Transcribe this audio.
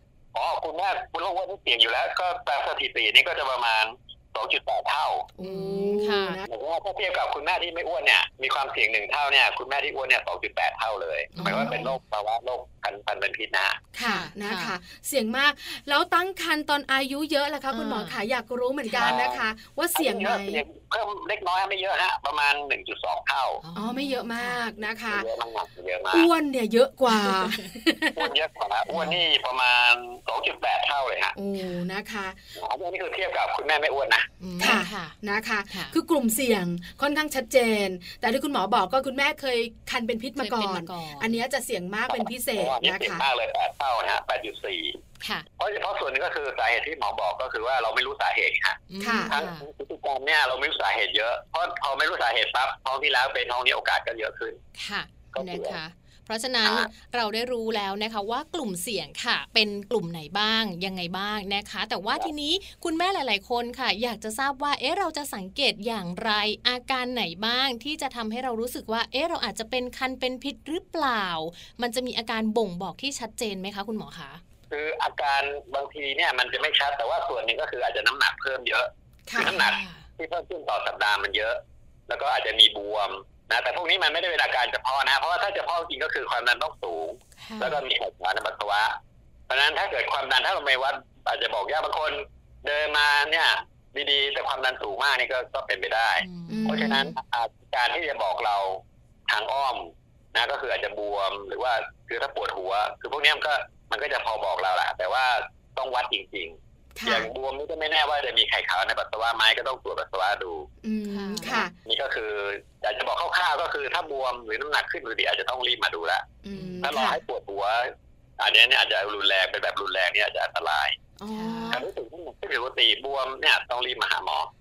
อ๋อคุณแม่คุณโรคอ้วนที่เสี่ยงอยู่แล้ว ก็ตามสถิตินี่ก็จะประมาณ 2.8 เท่า อืมค่ะ หมายความว่าถ้าเทียบกับคุณแม่ที่ไม่อ้วนเนี่ยมีความเสี่ยงหนึ่งเท่าเนี่ยคุณแม่ที่อ้วนเนี่ย 2.8 เท่าเลยหมายความว่าเป็นโรคภาวะโรคคันพันเป็นพิษนะฮะ ค่ะนะ ค่ะ คะ เสี่ยงมาก แล้วตั้งครรภ์ตอนอายุเยอะล่ะคะคุณหมอ อ่า คะอยากรู้เหมือนกันนะคะ ว่าเสี่ยงไหม เสี่ยงเพิ่มเล็กน้อยไม่เยอะฮะประมาณ 1.2 เท่า อ๋อไม่เยอะมากนะคะ ไม่เยอะมากไม่เยอะมาก อ้วนเนี่ยเยอะกว่า อ้วนเยอะกว่านะอ้วนนี่ประมาณ 2.8 เท่าเลยฮะ โอ้นะคะ อันนี้คือเทียบกับคุณแม่ไม่อ้วนนะ อืม ค่ะ ค่ะ นะคะ ค่ะ คือกลุ่มเสี่ยงค่อนข้างชัดเจน แต่ที่คุณหมอบอกก็คุณแม่เคยคันเป็นพิษมาก่อ เคย น เป็ก่ อันเนี้ยจะเสี่ยงมากเป็นพิเศษ เพราะว่าอันนี้ นะ เสี่ยง คะ มากเลย 8 เท่านะฮะ 8.4 ค่ะ เพราะเฉพาะส่วนหนึงก็คือสาเหตุที่หมอบอกก็คือว่าเราไม่รู้สาเหตุฮะ อืม ค่ะ ทั้งพฤติกรรมเนี่ยเราไม่รู้สาเหตุเยอะเพราะพอไม่รู้สาเหตุปั๊บท้องที่แล้วเป็นท้องนี้โอกาสก็เยอะขึ้น ค่ะ ก็คือ นะคะ เพราะฉะนั้น อ่า เราได้รู้แล้วนะคะว่ากลุ่มเสี่ยงค่ะ เป็นกลุ่มไหนบ้างยังไงบ้างนะคะ แต่ว่าทีนี้คุณแม่หลาย ๆ คนค่ะ อยากจะทราบว่าเอ๊ะเราจะสังเกตอย่างไรอาการไหนบ้างที่จะทำให้เรารู้สึกว่าเอ๊ะเราอาจจะเป็นคันเป็นพิษหรือเปล่า มันจะมีอาการบ่งบอกที่ชัดเจนไหมคะคุณหมอคะ คืออาการบางทีเนี่ยมันจะไม่ชัดแต่ว่าส่วนหนึ่งก็คืออาจจะน้ำหนักเพิ่มเยอะ ค่ะ น้ำหนัก ที่เพิ่มขึ้นต่อสัปดาห์มันเยอะ แล้วก็อาจจะมีบวมนะ แต่พวกนี้มันไม่ได้เป็นอาการเฉพาะนะ เพราะว่าถ้าเฉพาะจริงก็คือความดันต้องสูง ค่ะ แล้วก็มีไขมันในปัสสาวะ เพราะฉะนั้นถ้าเกิดความดันถ้าเราไม่วัด อาจจะบอกยากบางคน เดินมาเนี่ย ดีๆ แต่ความดันสูงมากนี่ก็ก็เป็นไปได้ อืม เพราะฉะนั้นอาการที่จะบอกเราทางอ้อมนะก็คืออาจจะบวมหรือว่าคือถ้าปวดหัว คือพวกเนี้ยมันก็มันก็จะพอบอกเราแหละแต่ว่าต้องวัดจริง ๆ อ ค่ะ ย่างบวมนี่ก็ไม่แน่ว่าจะมีไข่ขาวในปัสสาวะไหมก็ต้องตรวจปัสสาวะดู อืมค่ะ นี่ก็คืออยากจะบอกคร่าวๆก็คือถ้าบวมหรือน้ำหนักขึ้นหรือดีอาจจะต้องรีบมาดูละ อืม ถ้ารอ ค่ะ ให้ปวดหัว อันนี้เนี่ยอาจจะรุนแรงเป็นแบบรุนแรงเนี่ยอาจจะอันตราย อ๋อ ถ้ารู้สึกว่าผิดปกติบวมเนี่ยต้องรีบมาหาหมอ